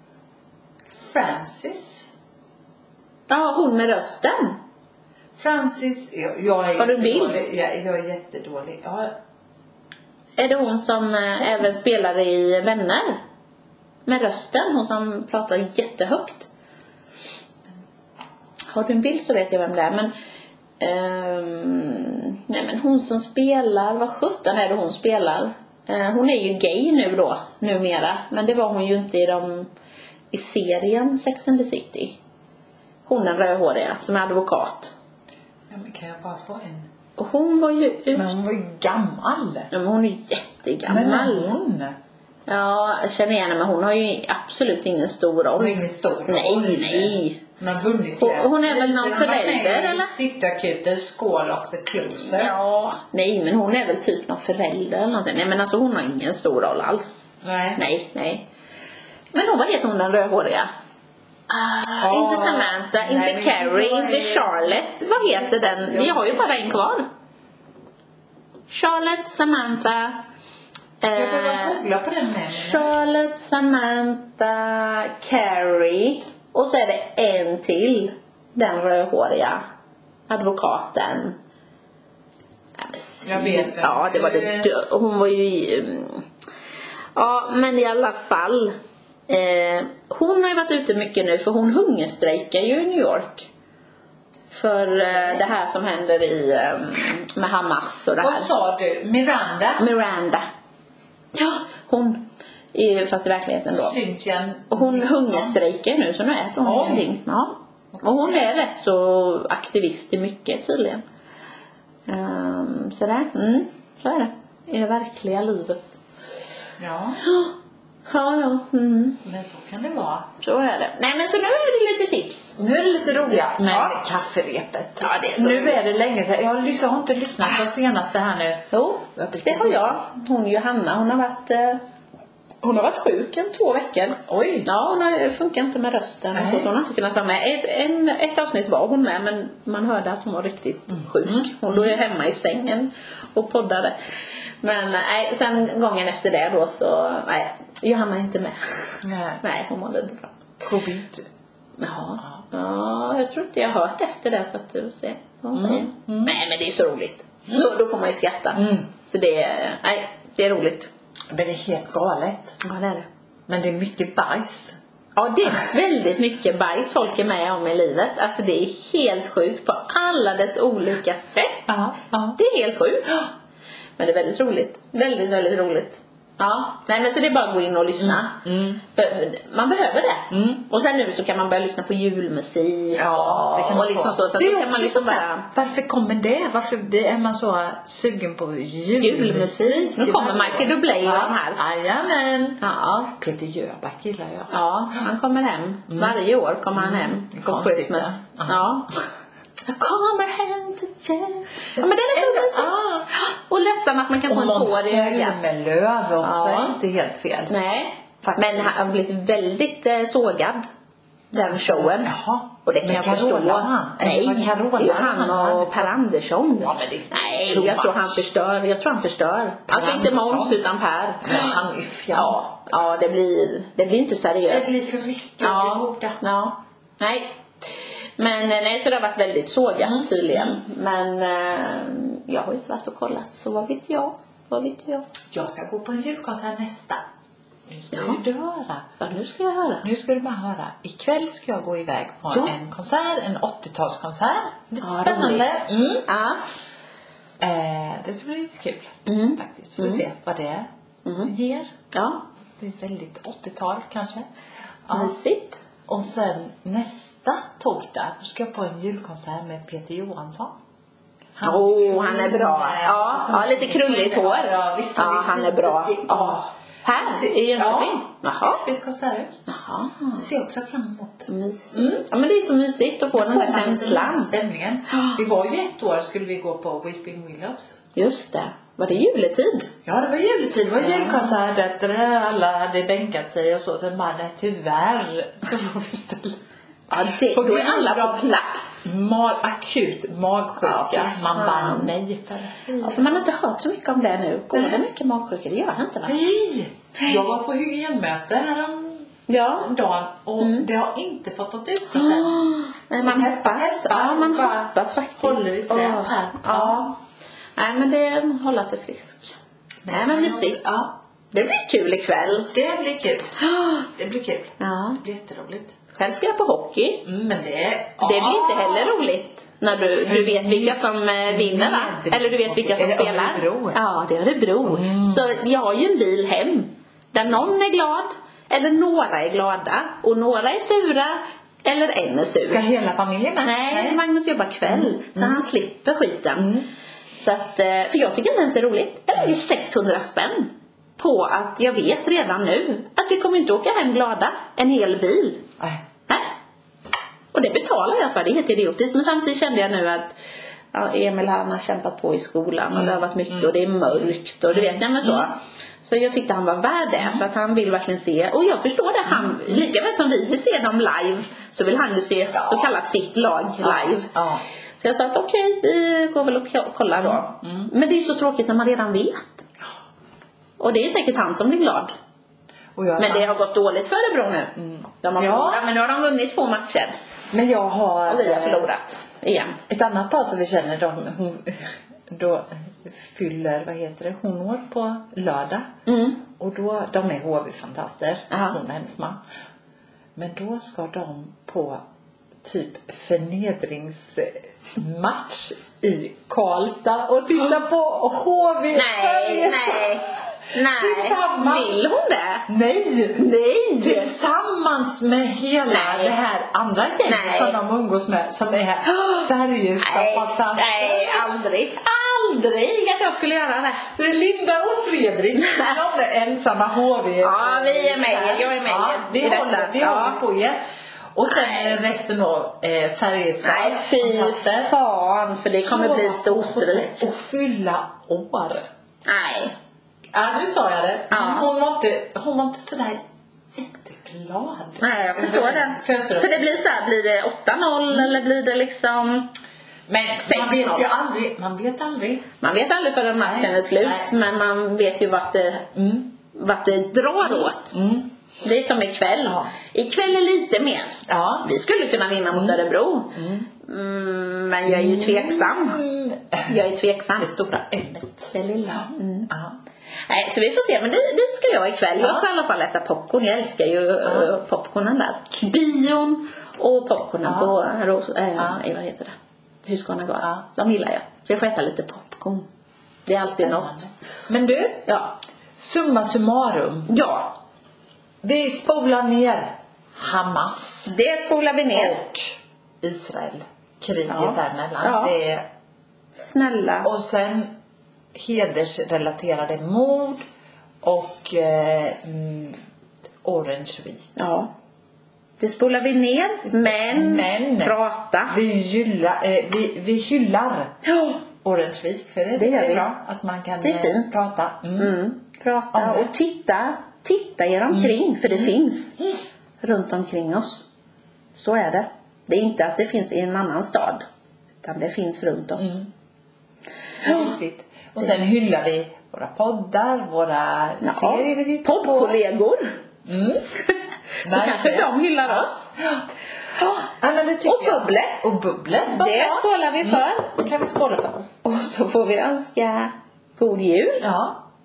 Francis. Ja, hon med rösten. Francis, jag, jag är Har du en bild? jättedålig. Jag, jag är jättedålig. Jag har, Är det hon som eh, även spelar i Vänner? Med rösten, hon som pratar jättehögt. Har du en bild så vet jag vem det är men ehm, Nej men hon som spelar, vad sjutton är det hon spelar? Eh, hon är ju gay nu då, numera. Men det var hon ju inte i de i serien Sex and the City. Hon den rödhåriga som är advokat. ja, men kan jag bara få en? Och hon var ju ut... Men hon var ju gammal. Ja, Men hon är ju jättegammal. Men hon? Ja, jag känner igen henne men hon har ju absolut ingen stor roll. Hon är ingen stor roll. Nej, nej. Hon har vunnit Hon- flera hon är väl priser. någon Hon har varit förälder, med i eller? Cityakuten, Skål och The Closer. Ja. Nej, men hon är väl typ någon förälder eller någonting. Nej men alltså hon har ingen stor roll alls. Nej. Nej, nej. Men hon, vad heter hon den rödhåriga? Ah, Ja. Inte Samantha, inte Nej, men Carrie, jag inte är- Charlotte. Vad heter den? Vi har ju bara en kvar. Charlotte, Samantha. Så jag eh, behöver googla på den här. Charlotte, Samantha, Carrie och så är det en till. Den rödhåriga advokaten. Nej, men Jag vet vem. Ja, det var det. dö- Hon var ju i, mm. Ja, men i alla fall. Eh, hon har ju varit ute mycket nu för hon hungerstrejkar ju i New York. För eh, det här som händer i, eh, med Hamas och det Vad här. sa du? Miranda? Miranda. Ja, hon är ju fast i verkligheten då. Cynthia Och hon Nixon. hungerstrejkar nu så nu äter hon Oj. ingenting. Ja. Och hon är rätt så aktivist i mycket tydligen. Um, sådär. Mm, så är det. I det verkliga livet. Ja, Ja, ja. Mm, men så kan det vara. så är det. Nej men så nu är det lite tips. Nu är det lite roligare. Men- ja. kafferepet. Ja, det är så Ah. nu är det länge sedan. Jag har lyssnat- har inte lyssnat på senaste här nu. Jo, Jag tycker det har det. jag. Hon Johanna, hon har varit eh, hon har varit sjuk en två veckor. Oj! Ja, hon har, funkar inte med rösten. Nej. och Så hon har inte kunnat vara med. Ett, en, ett avsnitt var hon med men man hörde att hon var riktigt Mm. sjuk. Hon låg ju hemma i sängen och poddade. Men nej, sen gången efter det då så, nej, Johanna är inte med. Nej. Nej, hon mådde inte bra. Covid. Jaha. Ja, jag tror inte jag har hört efter det så att du ser vad hon säger. Nej, men det är så roligt. Då, då får man ju skratta. Mm. Så det är, nej, det är roligt. Men det är helt galet. Ja, det är det. Men det är mycket bajs. Ja, det är väldigt mycket bajs folk är med om i livet. Alltså det är helt sjukt på alla dess olika sätt. Ja, ja. Det är helt sjukt. Men det är väldigt roligt. Väldigt, väldigt roligt. Ja, nej men så det är bara att gå in och lyssna. Mm. För man behöver det. Mm. Och sen nu så kan man börja lyssna på julmusik Ja, det kan och man liksom få. så. Så att Det då är kan man också liksom så här, bara Varför kommer det? Varför blir- är man så sugen på julmusik. julmusik? Nu Det kommer var- Michael Dubley och Ja. de här. Jajamän! Ja, Peter Jöback gillar jag. Ja, han kommer hem. Varje år kommer han hem Mm. på Konstigt, Christmas. ja. Ja. Jag kommer hem till dig. Ja men den är så mysig. Ja. Och ledsen att man kan få Och en tår Måns i ögat. Zelmerlöw också, Ja. är inte helt fel. Nej. Faktiskt. Men han har blivit väldigt eh, sågad. Den showen. Jaha. Och det kan Men jag Carola förstå. han? Nej, Eller var det Carola det är ju han han hade? och Per Andersson. Ja, men det är Nej, too jag tror much. han förstör. Jag tror han förstör. alltså inte Andersson. Måns utan Per. Men han är fjärran. Ja, ja det, blir, det blir inte seriöst. mycket Ja. ja. Nej. Men eh, nej, så det har varit väldigt sågat Mm. tydligen. Men eh, jag har ju inte varit och kollat så vad vet jag? Vad vet jag? Jag ska gå på en julkonsert nästa. Nu ska Jaha. du höra. Ja, nu ska jag höra. Nu ska du bara höra. Ikväll ska jag gå iväg på Ja. en konsert, en 80-talskonsert. Lite Ja, spännande. Mm. Ja. Eh, det ska bli lite kul Mm. faktiskt. Får vi se vad det ger. Ja, Det blir väldigt 80-tal kanske. Ja. mysigt. Och sen nästa torsdag då ska jag på en julkonsert med Peter Johansson. Mm. Åh, han är bra. Ja, ja, lite krulligt hår. Ja, visst, Ja, han är bra. Ja. Här i Jönköping? Jaha. Vi ska konserthus. Jaha. Det ser jag också fram emot. Mysigt. Ja, men det är så mysigt Mm. att få den där Får man inte känslan. den Stämningen. Det var ju ett år skulle vi gå på Weeping Willows. Just det. Var det juletid? Ja, det var juletid. Det var julkonsert där alla hade bänkat sig och så. Sen bara, nej tyvärr så får vi ställa Ja, det, Och då är gud, alla bra. på plats. Mag, akut magsjuka. Ja, fy man bara, fan. nej för Ja, för Alltså, man har inte hört så mycket om det nu. Går det mycket magsjuka? Det gör det inte va? Nej! Jag var på hygienmöte häromdagen Ja. och Mm. det har inte fått något utbrott än. Nej, Så man peppa, hoppas. peppa. Ja, man Bara hoppas faktiskt. håller i trä. Åh, här. Ja. Nej, men det är hålla sig frisk. Nej, men mysigt. Ja, Det blir kul ikväll. det blir kul. Det blir kul. Ja. Det blir jätteroligt. Själv ska jag på hockey. Mm, men det... Det blir inte heller roligt. När du, du vet vilka som eh, vinner va? Eller du vet vilka som Är det spelar. Örebro? Mm. Ja, det är Örebro. Så jag har ju en bil hem. Där någon är glad. Eller några är glada. Och några är sura. Eller en är sur. Ska hela familjen med? Nej, Magnus jobbar kväll så han slipper skiten. Så att, eh, för jag tycker inte ens det är roligt. Jag lägger 600 spänn på att jag vet redan nu att vi kommer inte åka hem glada en hel bil. Nej. Nej. Och det betalar jag för, det är helt idiotiskt. Men samtidigt kände jag nu att ja, Emil han har kämpat på i skolan och det har varit Mm. mycket och det är mörkt och du vet, nej men så. Så jag tyckte han var värd det för att han vill verkligen se, och jag förstår det, Mm. han, lika väl som vi vill se dem live så vill han ju se Ja. så kallat sitt lag live. Ja. Så jag sa att okej, vi går väl och ko- kollar då. Mm. Men det är ju så tråkigt när man redan vet. Och det är säkert han som blir glad. Och jag, Men det har gått dåligt för Örebro nu. De har Mm. Ja. förlorat, men nu har de vunnit två matcher. men jag har... Och vi har förlorat. Igen. Ett annat par som vi känner, de, hon, då fyller, vad heter det, hon år på lördag. Mm. Och då, de är HV-fantaster, Aha. hon och hennes man. Men då ska de på typ förnedringsmatch i Karlstad och titta på HV Nej, Färjestad. nej, nej. Tillsammans. Vill hon det? Nej! Nej! Tillsammans med hela Nej. det här andra gänget Nej. som de umgås med som är Nej, Färjestad nej, aldrig. Aldrig att jag skulle göra det. Så det är Linda och Fredrik, de är ensamma HV. Ja, vi är med er. Jag är med ja, er vi i detta. håller, vi Ja. håller på er. Och sen Nej. är resten då eh, Färjestad. Nej, fy kontakter. fan för det kommer bli Så- storstryk. Och fylla år. Nej. Ja, nu sa jag det. Ja. Men Hon, var inte, hon var inte sådär jätteglad. Nej, jag förstår det. Födelsedag. För det blir så här, blir det 8-0 eller blir det liksom... Mm. Men man 6-0. vet ju aldrig. Man vet aldrig. Man vet aldrig förrän matchen Nej, är slut, nej. men man vet ju vart det, Mm. vart det drar åt. Mm. Det är som ikväll. Ja. Ikväll är lite mer. Ja. Vi skulle kunna vinna mot Örebro. Mm. men jag är ju tveksam. Mm. Jag är tveksam. Det stora ämnet. Det lilla. Mm. Ja. Nej, så vi får se, men dit, dit ska jag ikväll. Jag ska i alla fall äta popcorn. Jag älskar ju eh, popcornen där. Bion och popcornen Ja. på Ros- eh, Ja. eh, vad heter det? Husqvarna Gard. Ja. De gillar jag. Så jag får äta lite popcorn. Det är alltid något. Men du, Ja. summa summarum. Ja, Vi spolar ner Hamas det spolar vi ner. och Israel. Kriget Ja. däremellan. Ja. Det är Snälla. Och sen hedersrelaterade mord och eh, mm, Orange Week. Ja. Det spolar vi ner, men, Men. prata. Vi, gyllar, eh, vi, vi hyllar Ja. Orange Week för det, Det gör är vi. bra att man kan Det är eh, fint. prata. Mm. Mm. Prata Om det. och titta. Titta er omkring, Mm. för det finns runt omkring oss. Så är det. Det är inte att det finns i en annan stad, utan det finns runt oss. Mm. Det är viktigt. Och sen hyllar vi våra poddar, våra Ja. serier vi tittar på. Poddkollegor. Mm. Så kanske Verkligen. de hyllar oss. Ja, men det tycker Och jag. bubblet. Och bubblet. vad Det bra. Mm. skålar vi för. kan vi skåla för. Och så får vi önska god jul. Ja,